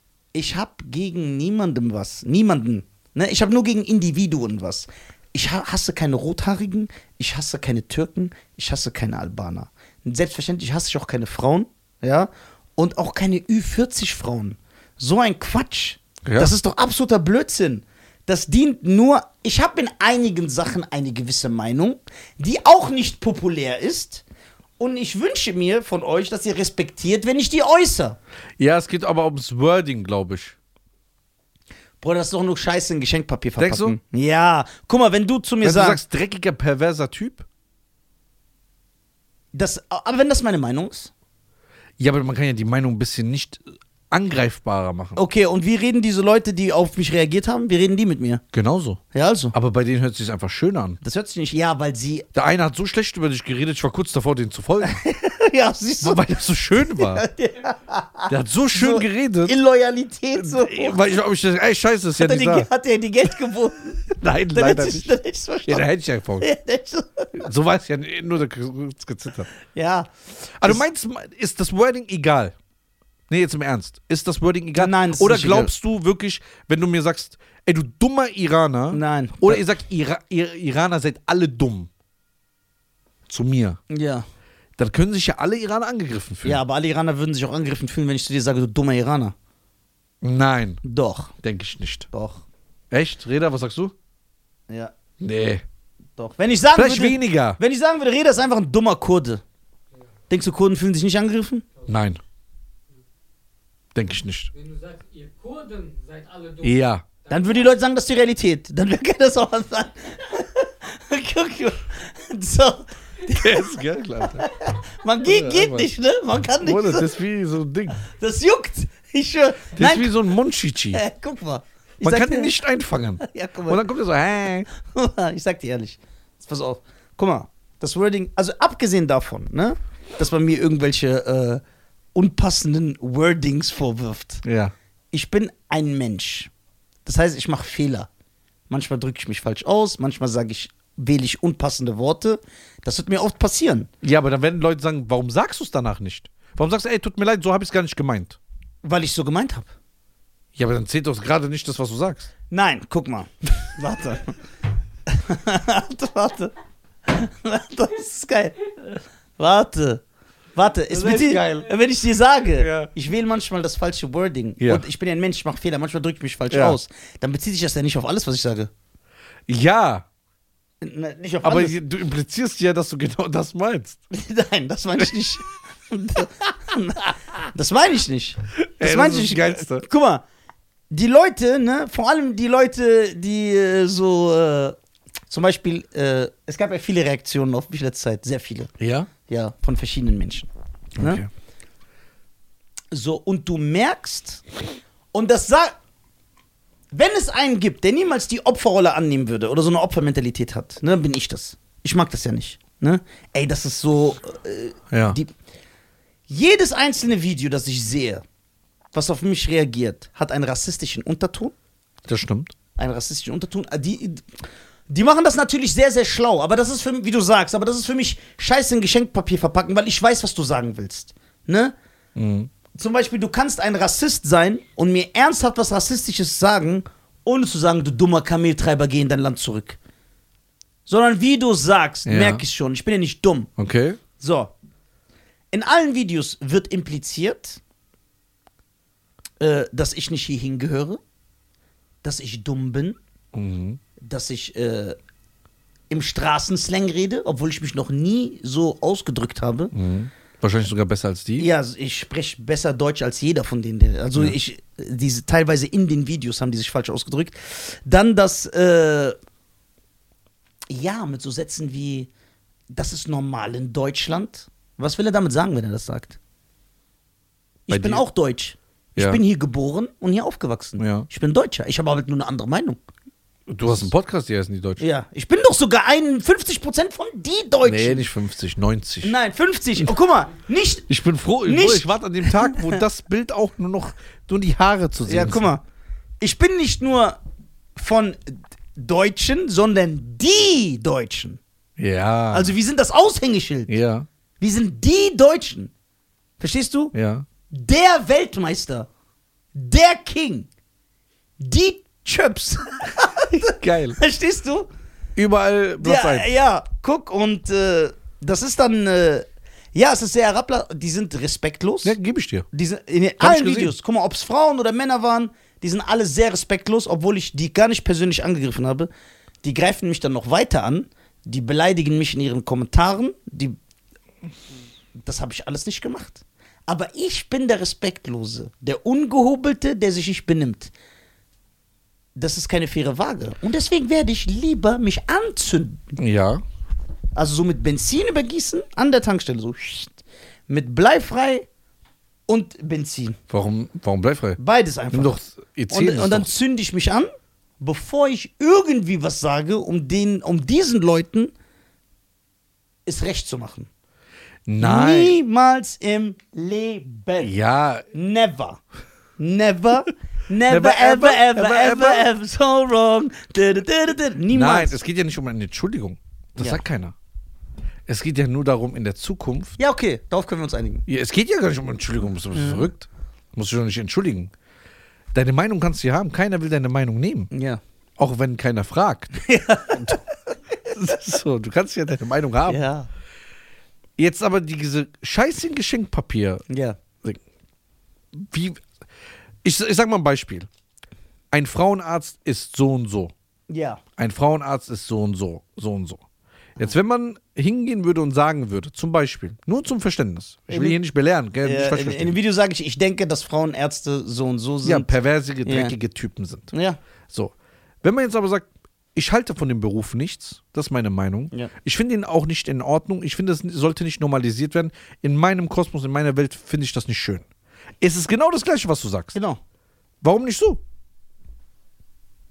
Ich hab gegen niemandem was. Niemanden. Ne? Ich hab nur gegen Individuen was. Ich ha hasse keine Rothaarigen, ich hasse keine Türken, ich hasse keine Albaner. Und selbstverständlich hasse ich auch keine Frauen, ja. Und auch keine Ü40-Frauen. So ein Quatsch. Ja. Das ist doch absoluter Blödsinn. Das dient nur, ich habe in einigen Sachen eine gewisse Meinung, die auch nicht populär ist. Und ich wünsche mir von euch, dass ihr respektiert, wenn ich die äußere. Ja, es geht aber ums Wording, glaube ich. Bruder, das ist doch nur Scheiße in Geschenkpapier Denkst verpacken. Ja, guck mal, wenn du zu mir Wenn du sagst, sagst, dreckiger, perverser Typ. das, aber wenn das meine Meinung ist, Ja, aber man kann ja die Meinung ein bisschen nicht äh, angreifbarer machen. okay, und wie reden diese Leute, die auf mich reagiert haben? Wie reden die mit mir? Genauso. Ja, also. Aber bei denen hört es sich einfach schöner an. Das hört sich nicht, ja, weil sie, Der eine hat so schlecht über dich geredet, ich war kurz davor, den zu folgen. ja, siehst du, weil das so schön war. Der hat so schön geredet. Illoyalität so. Weil ich, ob ich das, ey, scheiße, ist ja Hat er, nicht die, da. hat er die Geld geboten? Nein, Dann leider hätte ich, nicht. dann hätte ich's Ja, da verstanden. hätte ich ja gefolgt. Ja, dann hätte ich- So weiß ich ja nicht, nur der kurz gezittert. ja. Also meinst du, ist das Wording egal? Nee, jetzt im Ernst. Ist das Wording egal? Nein, das ist Oder nicht glaubst du wirklich, wenn du mir sagst, ey, du dummer Iraner? Nein. Oder ihr sagt, Ira Ir Iraner seid alle dumm. Zu mir. Ja. Dann können sich ja alle Iraner angegriffen fühlen. ja, aber alle Iraner würden sich auch angegriffen fühlen, wenn ich zu dir sage, du dummer Iraner. Nein, Doch, denke ich nicht. doch, Echt? Reda, was sagst du? ja, Nee. doch. Wenn ich sagen Vielleicht würde, weniger. Wenn ich sagen würde, Reda ist einfach ein dummer Kurde. Denkst du, Kurden fühlen sich nicht angegriffen? Nein. Denke ich nicht. Wenn du sagst, ihr Kurden seid alle dumm, Ja. Dann würden die Leute sagen, das ist die Realität. Dann wäre das auch was an. Guck mal. So, Der ist geil, Alter. man geht, Ja, geht Mann. nicht, ne? Man kann nicht. Bruder, das So. ist wie so ein Ding. Das Das juckt. Ich schwör. ist Nein, wie so ein Munchichi. äh, guck mal. Ich Man sag kann dir- ihn nicht einfangen. Ja, guck Und mal. dann kommt er so, hey. ich sag dir ehrlich. Jetzt pass auf. Guck mal, das Wording, also abgesehen davon, ne? Dass man mir irgendwelche äh, unpassenden Wordings vorwirft. Ja. ich bin ein Mensch. Das heißt, ich mache Fehler. Manchmal drücke ich mich falsch aus, manchmal sage ich, wähle ich unpassende Worte. Das wird mir oft passieren. Ja, aber dann werden Leute sagen, warum sagst du es danach nicht? Warum sagst du, ey, tut mir leid, so habe ich es gar nicht gemeint? Weil ich so gemeint habe. Ja, aber dann zählt doch gerade nicht das, was du sagst. Nein, guck mal. Warte. warte, warte. Das ist geil. Warte. Warte, Das ist mit ist dir, geil. wenn ich dir sage, Ja. ich wähle manchmal das falsche Wording Ja. und ich bin ja ein Mensch, ich mache Fehler, manchmal drücke ich mich falsch Ja. aus, dann bezieht sich das ja nicht auf alles, was ich sage. Ja, Na, Nicht auf aber alles. je- du implizierst ja, dass du genau das meinst. Nein, das meine ich nicht. das meine ich nicht. Das Ey, meine das ich ist nicht. das Geilste. Guck mal, die Leute, ne, vor allem die Leute, die äh, so, äh, zum Beispiel, äh, es gab ja viele Reaktionen auf mich letzte Zeit, sehr viele, Ja? ja, von verschiedenen Menschen. Ne? Okay. So, und du merkst, und das sagt, wenn es einen gibt, der niemals die Opferrolle annehmen würde oder so eine Opfermentalität hat, ne, bin ich das. Ich mag das ja nicht. Ne? Ey, das ist so. Äh, Ja. die, jedes einzelne Video, das ich sehe, was auf mich reagiert, hat einen rassistischen Unterton. Das stimmt. Einen rassistischen Unterton. Ah, Die, die machen das natürlich sehr, sehr schlau, aber das ist für mich, wie du sagst, aber das ist für mich Scheiße in Geschenkpapier verpacken, weil ich weiß, was du sagen willst. Ne? Mhm. Zum Beispiel, du kannst ein Rassist sein und mir ernsthaft was Rassistisches sagen, ohne zu sagen, du dummer Kameltreiber, geh in dein Land zurück. Sondern wie du sagst, Ja. merke ich schon, ich bin ja nicht dumm. Okay. So. In allen Videos wird impliziert, äh, dass ich nicht hierhin gehöre, dass ich dumm bin, Mhm. dass ich äh, im Straßenslang rede, obwohl ich mich noch nie so ausgedrückt habe. Mhm. Wahrscheinlich sogar besser als die. Ja, also ich spreche besser Deutsch als jeder von denen. der- Also ich, diese teilweise in den Videos haben die sich falsch ausgedrückt. Dann das, äh, ja, mit so Sätzen wie, das ist normal in Deutschland. Was will er damit sagen, wenn er das sagt? Ich Bei bin dir? auch deutsch. Ich Ja. bin hier geboren und hier aufgewachsen. Ja. Ich bin Deutscher. Ich habe halt nur eine andere Meinung. Du hast einen Podcast, die heißt die Deutsche. Ja, ich bin doch sogar 51% von die Deutschen. Nee, nicht 50, 90. Nein, 50. Oh, guck mal, nicht Ich bin froh, ich, Nicht- ich warte an dem Tag, wo das Bild auch nur noch nur die Haare zu sehen Ja, guck mal. Ich bin nicht nur von Deutschen, sondern die Deutschen. sind. Ja. Also wir sind das Aushängeschild. ja, Wir sind die Deutschen. Verstehst du? ja. Der Weltmeister. Der King. Die Chips. Geil. Verstehst du? Überall Platz Ja, ein. ja, guck und äh, das ist dann, äh, ja, es ist sehr herabla... Die sind respektlos. Ja, Ne, gebe ich dir. Die sind in den- Hab ich allen gesehen. Videos, guck mal, ob es Frauen oder Männer waren, die sind alle sehr respektlos, obwohl ich die gar nicht persönlich angegriffen habe. Die greifen mich dann noch weiter an, die beleidigen mich in ihren Kommentaren, die. Das habe ich alles nicht gemacht. Aber ich bin der Respektlose, der Ungehobelte, der sich nicht benimmt. Das ist keine faire Waage. Und deswegen werde ich lieber mich anzünden. Ja. Also so mit Benzin übergießen an der Tankstelle. So mit bleifrei und Benzin. Warum, warum bleib frei? Beides einfach. Nimm doch und, E10. und dann ist zünde ich mich an, bevor ich irgendwie was sage, um, den, um diesen Leuten es recht zu machen. doch. Nein. Niemals im Leben. Ja, Never. Never. Never, Never, ever, ever, ever, ever, ever, ever, so wrong. Du, du, du, du, du. nein, Niemals. es geht ja nicht um eine Entschuldigung. Das Ja. sagt keiner. Es geht ja nur darum, in der Zukunft. ja, okay, darauf können wir uns einigen. Ja, es geht ja gar nicht um Entschuldigung. Bist du Mhm. bist verrückt? Musst du doch nicht entschuldigen. Deine Meinung kannst du ja haben. Keiner will deine Meinung nehmen. Ja. Auch wenn keiner fragt. Das ist so, du kannst ja deine Meinung haben. Ja. Jetzt aber diese Scheiße in Geschenkpapier. Ja. Wie, ich, ich sag mal ein Beispiel. Ein Frauenarzt ist so und so. Ja. Ein Frauenarzt ist so und so, so und so. Jetzt, wenn man hingehen würde und sagen würde, zum Beispiel, nur zum Verständnis, ich will hier nicht belehren, gell, nicht Ja, falsch in, Äh, in verstehen. dem Video sage ich, ich denke, dass Frauenärzte so und so sind. ja, perverse, Ja. dreckige Typen sind. ja. So. Wenn man jetzt aber sagt, ich halte von dem Beruf nichts, das ist meine Meinung. Ja. Ich finde ihn auch nicht in Ordnung. Ich finde, es sollte nicht normalisiert werden. In meinem Kosmos, in meiner Welt finde ich das nicht schön. Es ist genau das Gleiche, was du sagst. Genau. Warum nicht so?